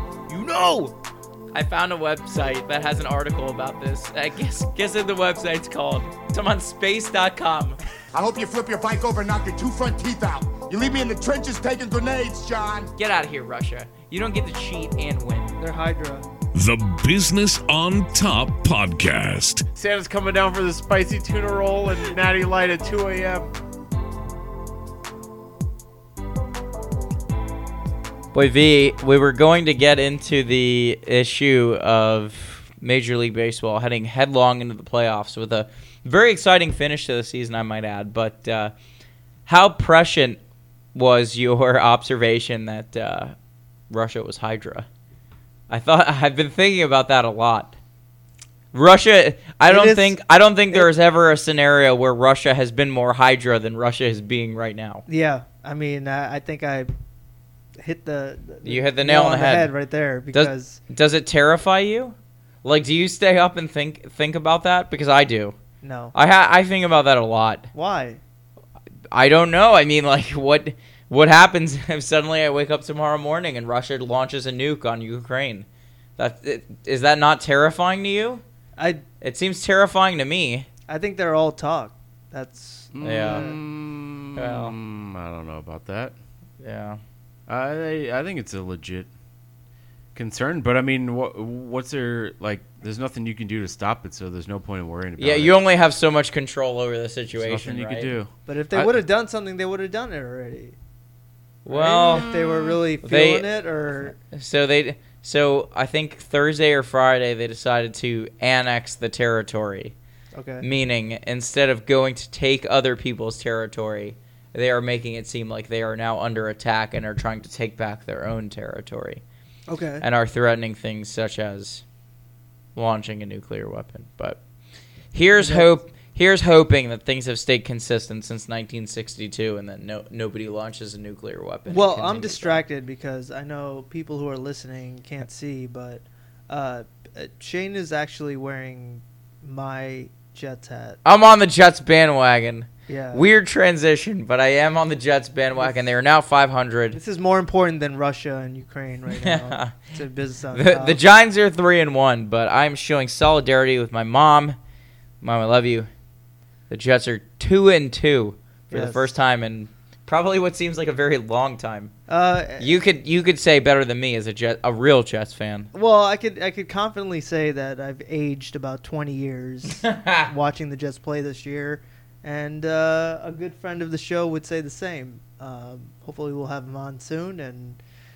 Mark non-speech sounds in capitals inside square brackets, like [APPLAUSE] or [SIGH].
You know! I found a website that has an article about this. I guess guess what the website's called. It's on space.com. I hope you flip your bike over and knock your two front teeth out. You leave me in the trenches taking grenades, John. Get out of here, Russia. You don't get to cheat and win. They're Hydra. The Business on Top podcast. Santa's coming down for the spicy tuna roll and natty light at 2 a.m. Boy, V, we were going to get into the issue of Major League Baseball heading headlong into the playoffs with a very exciting finish to the season, I might add. But uh, how prescient was your [LAUGHS] observation that uh, Russia was Hydra? I thought [LAUGHS] I've been thinking about that a lot. Russia, I It don't is- think I don't think there is ever a scenario where Russia has been more Hydra than Russia is being right now. Yeah, I mean, I, I think I hit the, the You hit the nail on the head. right there because Does does it terrify you? Like, do you stay up and think think about that? Because I do. no, I ha- I think about that a lot. why? I don't know. I mean, like, [LAUGHS] what what happens [LAUGHS] if suddenly I wake up tomorrow morning and Russia launches a nuke on Ukraine? That it- is that not terrifying to you? I It seems terrifying to me. I think they're all talk. That's Yeah. Mm, Well. I don't know about that. Yeah. I I think it's a legit concern, but I mean, what what's there like? There's nothing you can do to stop it, so there's no point in worrying about Yeah. it. You only have so much control over the There's nothing situation. you right? can do. but if they I- would have done something, they would have done it already. right? if Well, they were really they- feeling it, or so they so I think Thursday or Friday they decided to annex the territory. okay, Meaning, instead of going to take other people's territory, they are making it seem like they are now under attack and are trying to take back their own territory okay, and are threatening things such as launching a nuclear weapon. But here's hope. Here's hoping that things have stayed consistent since 1962 and that no, nobody launches a nuclear weapon. and Well, I'm continues on. distracted because I know people who are listening can't see, but uh, uh, Shane is actually wearing my Jets hat. I'm on the Jets bandwagon. Yeah, Weird transition, but I am on the Jets bandwagon. They are now 500. This is more important than Russia and [LAUGHS] Ukraine right now. to business on the, top. the Giants are three and one, but I'm showing solidarity with my mom. Mom, I love you. The Jets are two and two for the Yes. first time in probably what seems like a very long time. uh, You could you could say better than me as a Jet a real Jets [LAUGHS] fan. well, I could I could confidently say that I've aged about [LAUGHS] 20 years watching the Jets play this year, and uh, a good friend of the show would say the same. Um, hopefully, we'll have him on soon, and